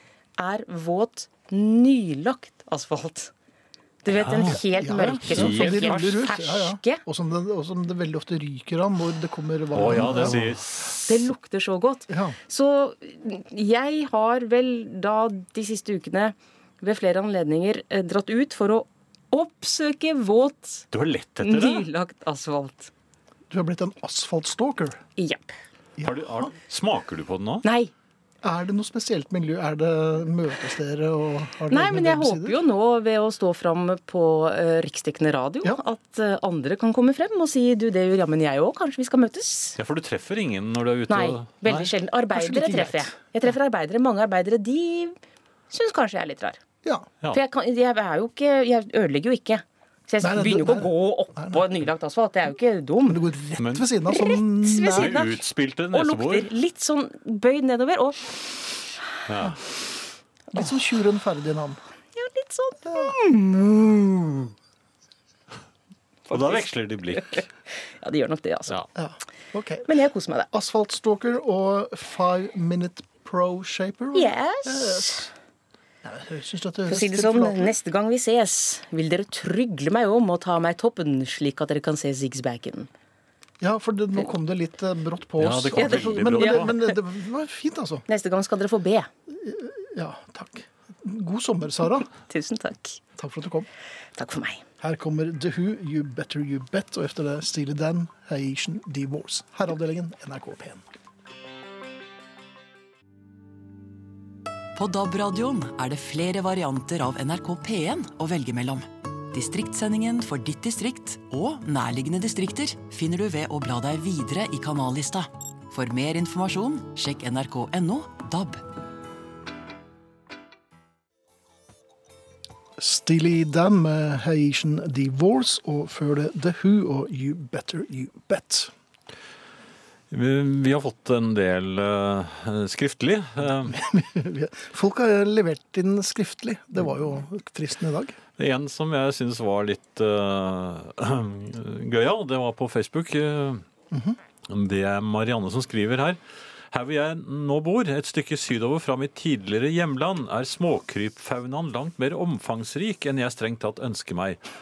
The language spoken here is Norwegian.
er våt, nylagt asfalt. Du vet den helt Ja, mørke som som helt de ruller ut. Ja, ja. ferske. Og, som det, og som det veldig ofte ryker av når det kommer vann. Å ja, det sier Det lukter så godt. Ja. Så jeg har vel da de siste ukene ved flere anledninger eh, dratt ut for å oppsøke våt, Du har lett etter det? nylagt asfalt. Du har blitt en asfaltstalker. Jepp. Har du, har, smaker du på den nå? Nei, Er det noe spesielt miljø? Er det møtes dere og har dere Nei, men jeg websider? håper jo nå, ved å stå fram på uh, riksdekkende radio, Ja. at eh, andre kan komme frem og si du, det gjør jammen jeg òg, kanskje vi skal møtes? Ja, For du treffer ingen når du er ute Nei, og veldig sjelden. Arbeidere like treffer jeg. greit. Jeg treffer arbeidere. Mange arbeidere de syns kanskje jeg er litt rar. Ja. Ja. For jeg, kan, jeg er jo ikke Jeg ødelegger jo ikke. Så jeg Nei, nei, begynner jo du- ikke å gå oppå nylagt asfalt. Det er jo ikke dum. Men det går rett Men- ved siden av. Sånn, Rett ved nær- siden av. Med utspilte Og lukter nesebor? litt sånn bøyd nedover. Og Litt som tjuren Ferdinand. ja, litt sånn Mm. Og da veksler de blikk. Ja, det gjør nok det, altså. Ja. Ja. Ok. Men jeg koser meg, det. Asfaltstalker og Five Minute Pro Shaper. var det? Yes. Jeg synes dette høres For å si det sånn, tilforlatelig ut. neste gang vi ses, vil dere trygle meg om og ta av meg toppen, slik at dere kan se zigzbagen. Ja, for det, nå kom det litt eh, brått på Ja, oss. det kom Og veldig men, brått på. men, men det var fint, altså. Neste gang skal dere få be. Ja, takk. God sommer, Sara. Tusen takk. Takk for at du kom. Takk for meg. Her kommer The Who, You Better You Bet, og etter det Steely Dan, Haitian Divorce. Herreavdelingen, NRK P1. På DAB-radioen er det flere varianter av NRK P1 å velge mellom. Distriktssendingen for ditt distrikt og nærliggende distrikter finner du ved å bla deg videre i kanallista. For mer informasjon, sjekk nrk.no DAB. Steely Dan med Haitian Divorce, og før det The Who og You Better You Bet. Vi, vi har fått en del eh, skriftlig. Eh, Folk har levert inn skriftlig. Det var jo fristen i dag. En som jeg syns var litt uh, gøyal, det var på Facebook. eh, Det er Marianne som skriver her. Her hvor jeg nå bor, et stykke sydover fra mitt tidligere hjemland, er småkrypfaunaen langt mer omfangsrik enn jeg strengt tatt ønsker meg.